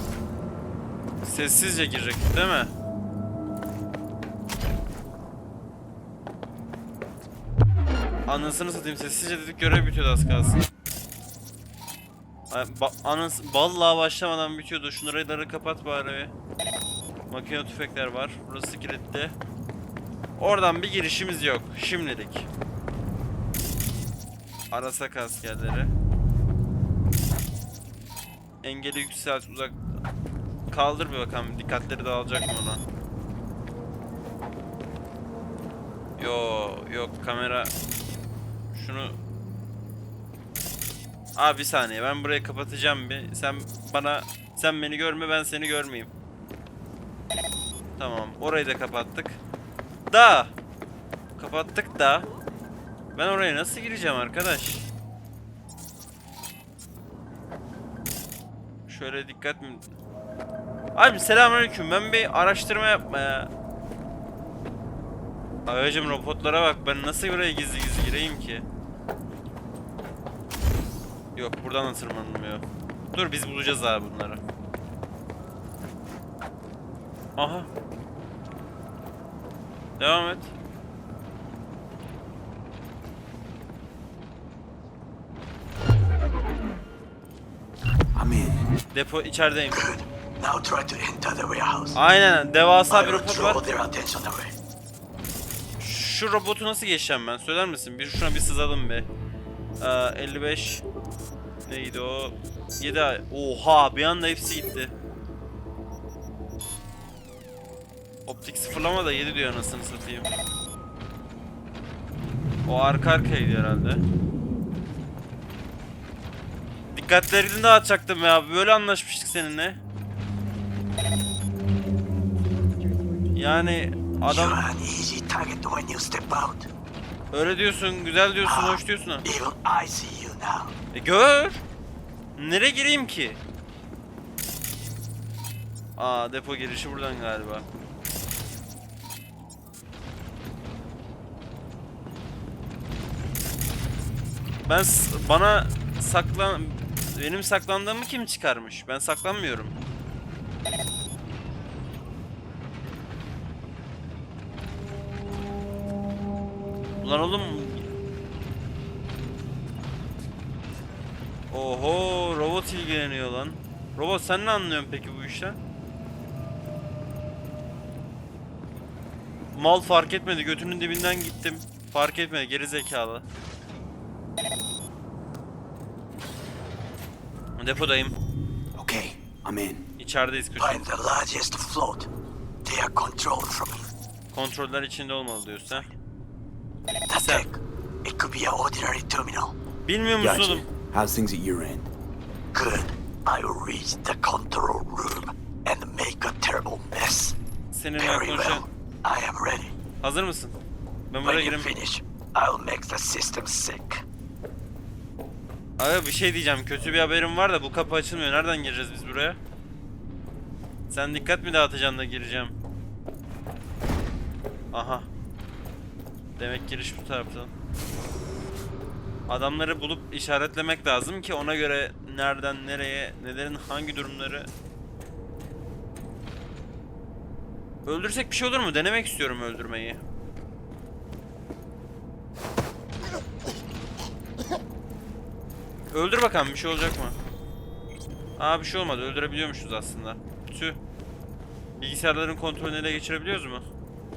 Sessizce girecek değil mi? Anasını satayım sessizce dedik görev bitiyordu az kalsın. Ba anas vallahi başlamadan bitiyordu. Şunları kapat bari. Makine tüfekler var. Burası kilitli. Oradan bir girişimiz yok. Şimdilik. Arasak askerleri. Engeli yükselt uzak. Kaldır bir bakalım. Dikkatleri dağılacak mı ona? Yo yok kamera. Şunu Abi bir saniye ben burayı kapatacağım bir. Sen bana sen beni görme ben seni görmeyeyim. Tamam orayı da kapattık. Da kapattık da ben oraya nasıl gireceğim arkadaş? Şöyle dikkat mi? Abi selamünaleyküm. Ben bir araştırma yapma ya. Abicim robotlara bak. Ben nasıl buraya gizli gizli gireyim ki? Yok buradan da tırmanılmıyor. Dur biz bulacağız abi bunları. Aha. Devam et. Depo içerideyim. Now try to enter the warehouse. Aynen devasa bir robot var. Şu robotu nasıl geçeceğim ben? Söyler misin? Bir şuna bir sızalım be. Ee, 55 neydi o? 7 ay. Oha bir anda hepsi gitti. Optik sıfırlama da 7 diyor anasını satayım. O arka arkaydı herhalde. Dikkatlerini dağıtacaktım ya. Böyle anlaşmıştık seninle. Yani adam öyle diyorsun, güzel diyorsun, hoş diyorsun. E gör. Nereye gireyim ki? Aa depo girişi buradan galiba. Ben bana saklan benim saklandığımı kim çıkarmış? Ben saklanmıyorum. Ulan oğlum Oho robot ilgileniyor lan. Robot sen ne anlıyorsun peki bu işten? Mal fark etmedi götünün dibinden gittim. Fark etmedi geri zekalı. Depodayım. Okay, I'm in. İçerideyiz kötü. Find the largest float. They are controlled from. Kontroller içinde olmalı Sir. tech. It could be an ordinary terminal. Bilmiyor musun oğlum? How's things at your end? Good. I will reach the control room and make a terrible mess. Seninle Very konuşan. well. I am ready. Hazır mısın? Ben When buraya you gireyim. finish, I'll make the system sick. Aga bir şey diyeceğim. Kötü bir haberim var da bu kapı açılmıyor. Nereden gireceğiz biz buraya? Sen dikkat mi dağıtacaksın da gireceğim? Aha. Demek giriş bu taraftan. Adamları bulup işaretlemek lazım ki ona göre nereden nereye, nelerin hangi durumları Öldürsek bir şey olur mu? Denemek istiyorum öldürmeyi. Öldür bakalım bir şey olacak mı? Aa bir şey olmadı. Öldürebiliyormuşuz aslında. Tüh. Bilgisayarların kontrolünü ele geçirebiliyoruz mu?